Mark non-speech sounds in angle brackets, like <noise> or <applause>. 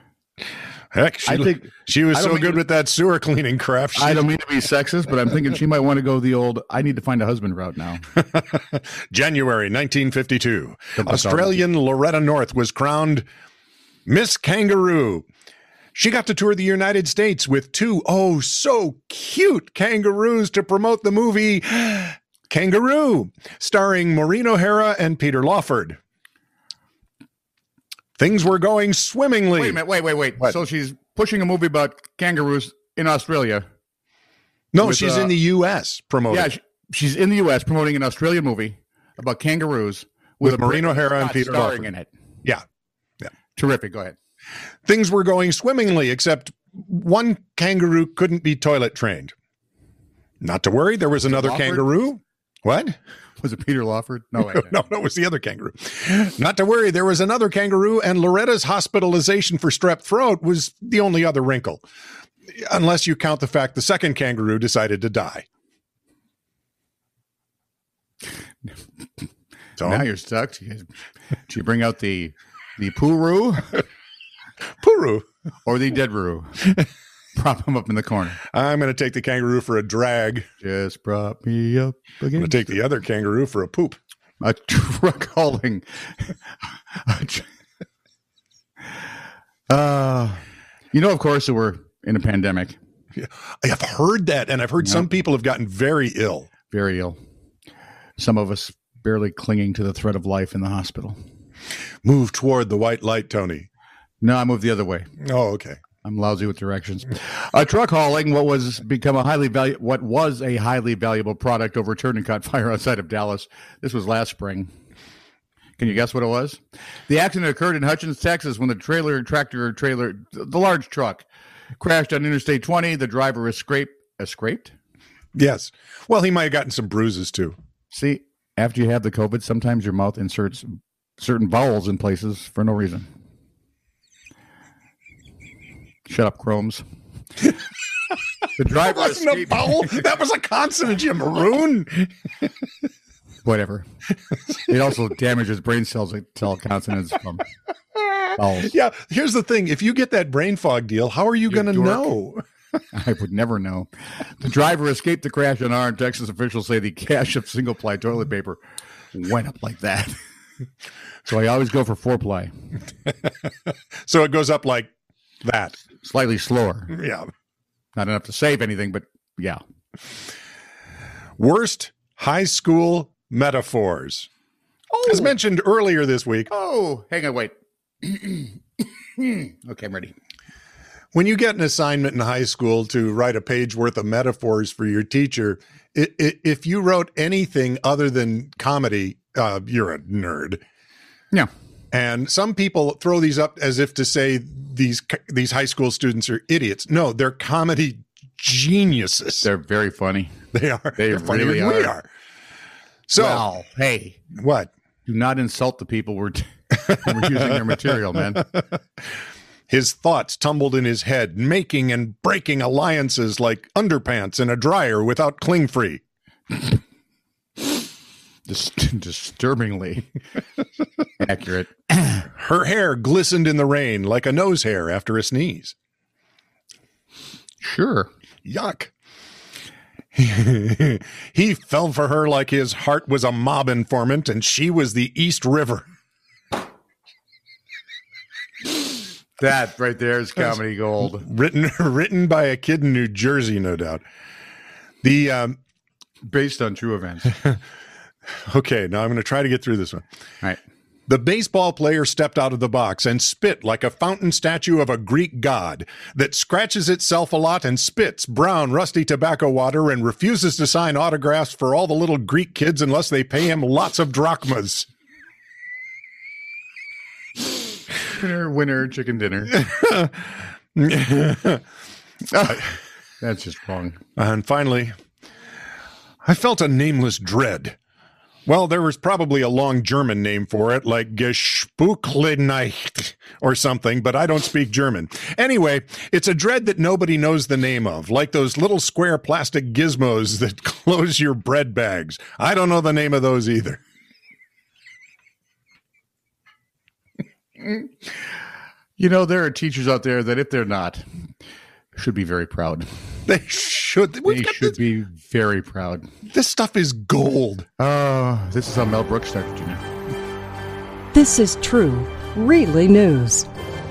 Heck, she, I think- she was I don't so mean good to- with that sewer cleaning crap. She, I don't mean to be sexist, but I'm thinking she might want to go the old I need to find a husband route now. <laughs> January 1952, Don't look Australian Loretta North was crowned Miss Kangaroo. She got to tour the United States with two, oh, so cute kangaroos to promote the movie <gasps> Kangaroo, starring Maureen O'Hara and Peter Lawford. Things were going swimmingly. <laughs> Wait a minute, wait, wait, wait. So she's pushing a movie about kangaroos in Australia. no, with, she's uh, in the U.S. promoting. Yeah, she, she's in the U.S. promoting an Australian movie about kangaroos With a Maureen Brit O'Hara and Scott Peter starring Lawford. in it. yeah. Terrific. Go ahead. things were going swimmingly, except one kangaroo couldn't be toilet trained. Not to worry, there was another Lawford? kangaroo. <laughs> What? Was it Peter Lawford? No, <laughs> wait. No, no, it was the other kangaroo. Not to worry, there was another kangaroo, and Loretta's hospitalization for strep throat was the only other wrinkle. Unless you count the fact the second kangaroo decided to <laughs> die. So, Now you're stuck. Do you, do you bring out the the poo-roo Puru, or the dead <laughs> roo? Prop him up in the corner. I'm going to take the kangaroo for a drag. Just prop me up I'm again. going to take the other kangaroo for a poop. a truck <laughs> hauling. a tr- uh, you know, of course, that we're in a pandemic. I have heard that, and I've heard some people have gotten very ill. Very ill. Some of us barely clinging to the thread of life in the hospital. Move toward the white light, Tony. No, I moved the other way. Oh, okay. I'm lousy with directions. A truck hauling what was become a highly valu- what was a highly valuable product overturned and caught <laughs> fire outside of Dallas. This was last spring. Can you guess what it was? The accident occurred in Hutchins, Texas, when the trailer and tractor trailer, the large truck, crashed on Interstate 20. The driver is scraped, uh, scraped. Yes. Well, he might have gotten some bruises too. See, after you have the COVID, sometimes your mouth inserts certain vowels in places for no reason. Shut <laughs> up, Chromes. the That driver wasn't a escaped. vowel. <laughs> That was a consonant, you maroon. Whatever. It also damages brain cells that tell consonants from vowels. Yeah. Here's the thing: if you get that brain fog deal, how are you, going to dork. know? I would never know. The driver escaped the crash and armed. Texas officials say the cache of single ply toilet paper went up like that. <laughs> So I always go for four ply, So it goes up like that. slightly slower. Yeah. Not enough to save anything, but yeah. Worst high school metaphors. As mentioned earlier this week, Oh, hang on, <clears throat> wait. okay, I'm ready. when you get an assignment in high school to write a page worth of metaphors for your teacher, i i if you wrote anything other than comedy, uh, you're a nerd. Yeah. And some people throw these up as if to say these c- these high school students are idiots. No, they're comedy geniuses. They're very funny. They are. They They're funnier really than we are. are. So Well, hey, what? do not insult the people we're, <laughs> we're using their material, man. His thoughts tumbled in his head, making and breaking alliances like underpants in a dryer without cling free. Dis- <laughs> disturbingly accurate. Her hair glistened in the rain like a nose hair after a sneeze. Sure. Yuck. <laughs> he fell for her like his heart was a mob informant and she was the East River. <laughs> That right there <laughs> is comedy gold. Written written by a kid in New Jersey, no doubt. The um, Based on true <laughs> events. All okay, now I'm going to try to get through this one. right. The baseball player stepped out of the box and spit like a fountain statue of a Greek god that scratches itself a lot and spits brown, rusty tobacco water and refuses to sign autographs for all the little Greek kids unless they pay him lots of drachmas. Winner, winner, chicken <laughs> dinner. That's just wrong. And finally, I felt a nameless dread. Well, there was probably a long German name for it, like Gespucklinecht or something, but I don't speak German. Anyway, it's a dread that nobody knows the name of, like those little square plastic gizmos <laughs> that close your bread bags. I don't know the name of those either. You know, there are teachers out there that, if they're not, should be very proud. They should. We've They got should be very proud. this, this stuff is gold. Oh, this is how Mel Brooks started, you know. This is true, really news.